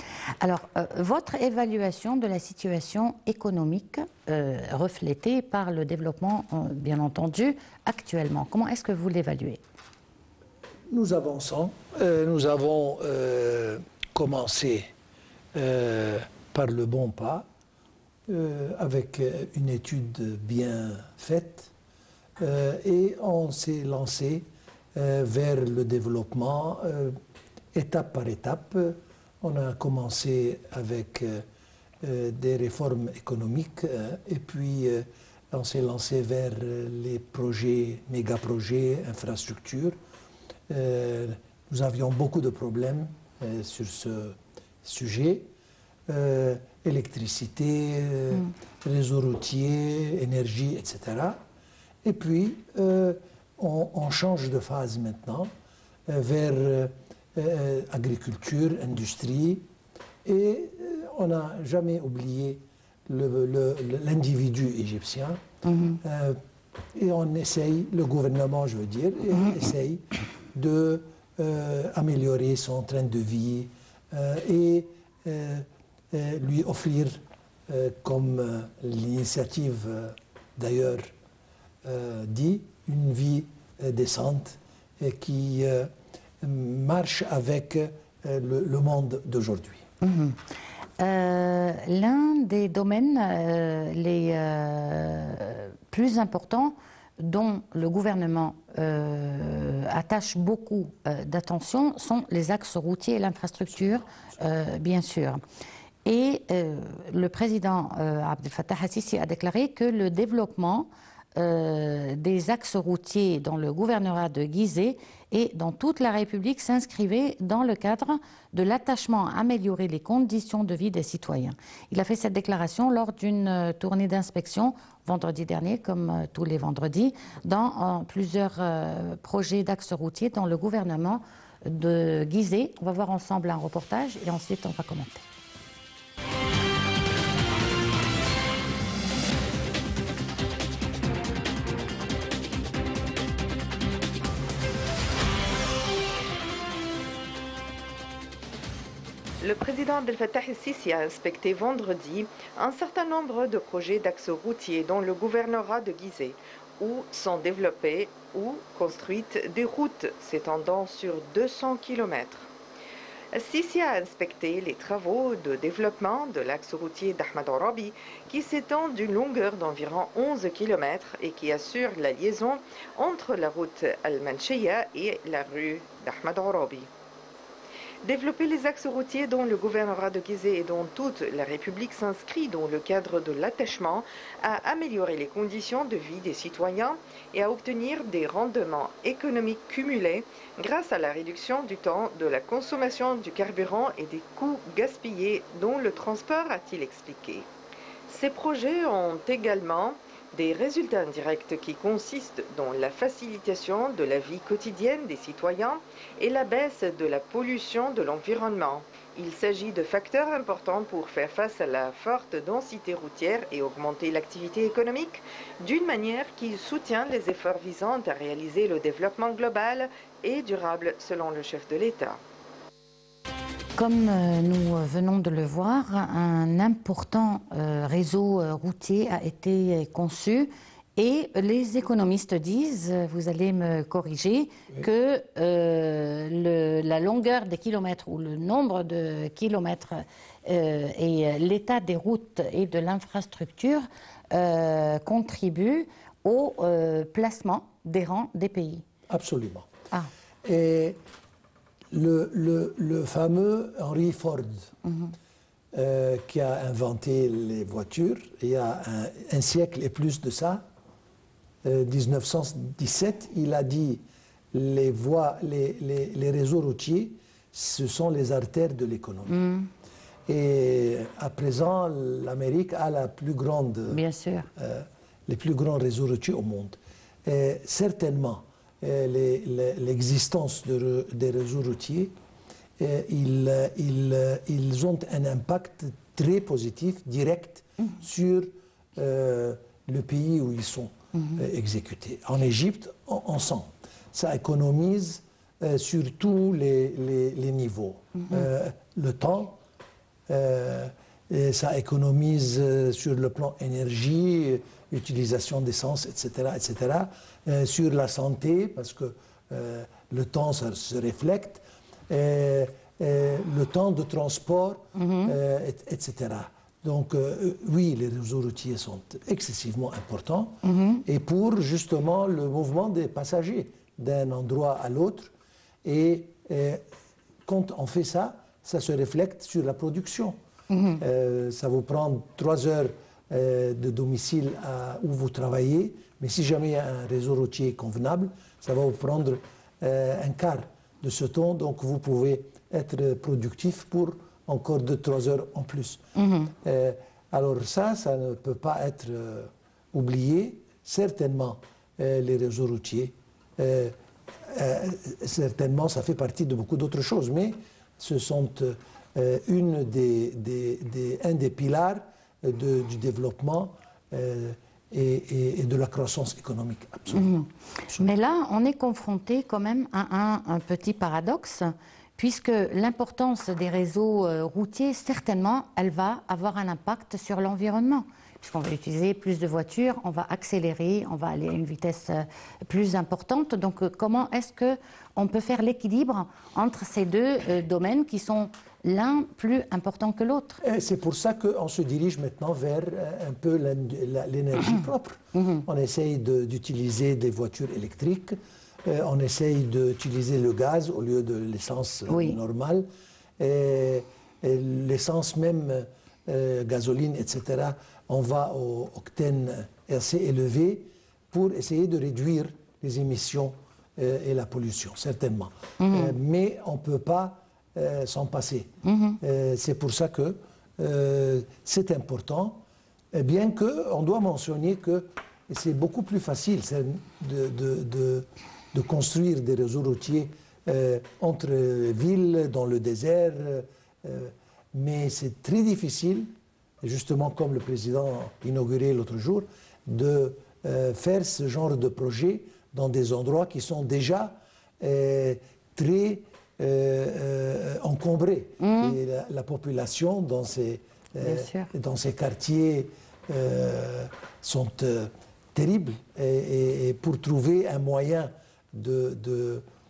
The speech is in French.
Alors, euh, votre évaluation de la situation économique euh, reflétée par le développement, euh, bien entendu, actuellement, comment est-ce que vous l'évaluez? Nous avançons. nous avons commencé par le bon pas, euh, avec une étude bien faite, euh, et on s'est lancé euh, vers le développement étape par étape. On a commencé avec des réformes économiques, et puis on s'est lancé vers les projets, méga-projets, infrastructures. nous avions beaucoup de problèmes sur ce sujet. Euh, électricité, euh, mm. réseau routier, énergie, etc. Et puis, euh, on, change de phase maintenant vers agriculture, industrie, et on n'a jamais oublié l'individu égyptien. Mm-hmm. et on essaye, le gouvernement, je veux dire, mm-hmm. essaye de améliorer son train de vie et lui offrir, euh, comme euh, l'initiative d'ailleurs dit, une vie décente qui marche avec le, monde d'aujourd'hui. Mhm. L'un des domaines les plus importants dont le gouvernement attache beaucoup d'attention sont les axes routiers et l'infrastructure, bien sûr. Et euh, le président euh, Abdel Fattah Hassisi a déclaré que le développement euh, des axes routiers dans le gouvernorat de Gizeh et dans toute la République s'inscrivait dans le cadre de l'attachement à améliorer les conditions de vie des citoyens. Il a fait cette déclaration lors d'une tournée d'inspection vendredi dernier, comme tous les vendredis, dans plusieurs projets d'axes routiers dans le gouvernement de Gizeh. On va voir ensemble un reportage et ensuite on va commenter. Le président Abdel Fattah el-Sisi a inspecté vendredi un certain nombre de projets d'axes routiers dans le gouvernorat de Gizeh, où sont développées ou construites des routes s'étendant sur 200 km. Sisi a inspecté les travaux de développement de l'axe routier d'Ahmad Arabi qui s'étend d'une longueur d'environ 11 km et qui assure la liaison entre la route Al-Mancheya et la rue d'Ahmad Arabi. Développer les axes routiers dont le gouvernorat de Gizeh et dont toute la République s'inscrit dans le cadre de l'attachement à améliorer les conditions de vie des citoyens et à obtenir des rendements économiques cumulés grâce à la réduction du temps de la consommation du carburant et des coûts gaspillés dont le transport a-t-il expliqué. Ces projets ont également des résultats indirects qui consistent dans la facilitation de la vie quotidienne des citoyens et la baisse de la pollution de l'environnement. Il s'agit de facteurs importants pour faire face à la forte densité routière et augmenter l'activité économique d'une manière qui soutient les efforts visant à réaliser le développement global et durable selon le chef de l'État. Comme euh, nous venons de le voir, un important euh, réseau euh, routier a été conçu et les économistes disent, vous allez me corriger, que la longueur des kilomètres ou le nombre de kilomètres et l'état des routes et de l'infrastructure contribuent au placement des rangs des pays. Absolument. Ah. Et le, fameux Henry Ford, euh, qui a inventé les voitures, il y a un, siècle et plus de ça, 1917, euh, il a dit les voies, les, réseaux routiers, ce sont les artères de l'économie. Mhm. Et à présent, l'Amérique a la plus grande, Bien sûr. Euh, les plus grands réseaux routiers au monde. certainement, l'existence des réseaux routiers, ils, ils, ont un impact très positif, direct, mhm. sur le pays où ils sont mhm. exécutés. En Égypte, on, sent. Ça économise sur tous les, les, niveaux. Mhm. le temps, et ça économise sur le plan énergie, utilisation d'essence, etc., etc. Euh, sur la santé, parce que euh, le temps ça, se reflète, euh, le temps de transport, mhm. etc. Donc oui, les réseaux routiers sont excessivement importants. Mhm. Et pour justement le mouvement des passagers d'un endroit à l'autre. Et quand on fait ça, ça se reflète sur la production. Mhm. ça vous prend trois heures euh, de domicile où vous travaillez, mais si jamais il y a un réseau routier convenable, ça va vous prendre euh, un quart de ce temps, donc vous pouvez être productif pour encore 2-3 heures en plus. Mhm. Euh, alors ça, ça ne peut pas être oublié. Certainement, les réseaux routiers, certainement, ça fait partie de beaucoup d'autres choses, mais ce sont une des, un des pilars du développement euh, et, de la croissance économique. Absolument. Mhm. Mais là, on est confronté quand même à un, petit paradoxe, puisque l'importance des réseaux euh, routiers, certainement, elle va avoir un impact sur l'environnement. Puisqu'on va utiliser plus de voitures, on va accélérer, on va aller à une vitesse euh, plus importante. Donc, comment est-ce qu'on peut faire l'équilibre entre ces deux domaines qui sont l'un plus important que l'autre? C'est pour ça qu'on se dirige maintenant vers euh, un peu l'énergie propre. Mhm. On essaye d'utiliser des voitures électriques, euh, on essaye d'utiliser le gaz au lieu de l'essence euh, normale. L'essence même, gasoline, etc., on va au octane assez élevé pour essayer de réduire les émissions et la pollution, certainement. Mhm. mais on ne peut pas euh, s'en passer. Mhm. Euh, c'est pour ça que euh, c'est important, bien qu'on doit mentionner que c'est beaucoup plus facile de, de, de, construire des réseaux routiers entre villes, dans le désert, mais c'est très difficile, justement comme le président inauguré l'autre jour, de faire ce genre de projet dans des endroits qui sont déjà très euh, euh, encombré. Mmh. Et la, population dans ces, euh, dans ces quartiers sont terribles. Et, pour trouver un moyen de, de,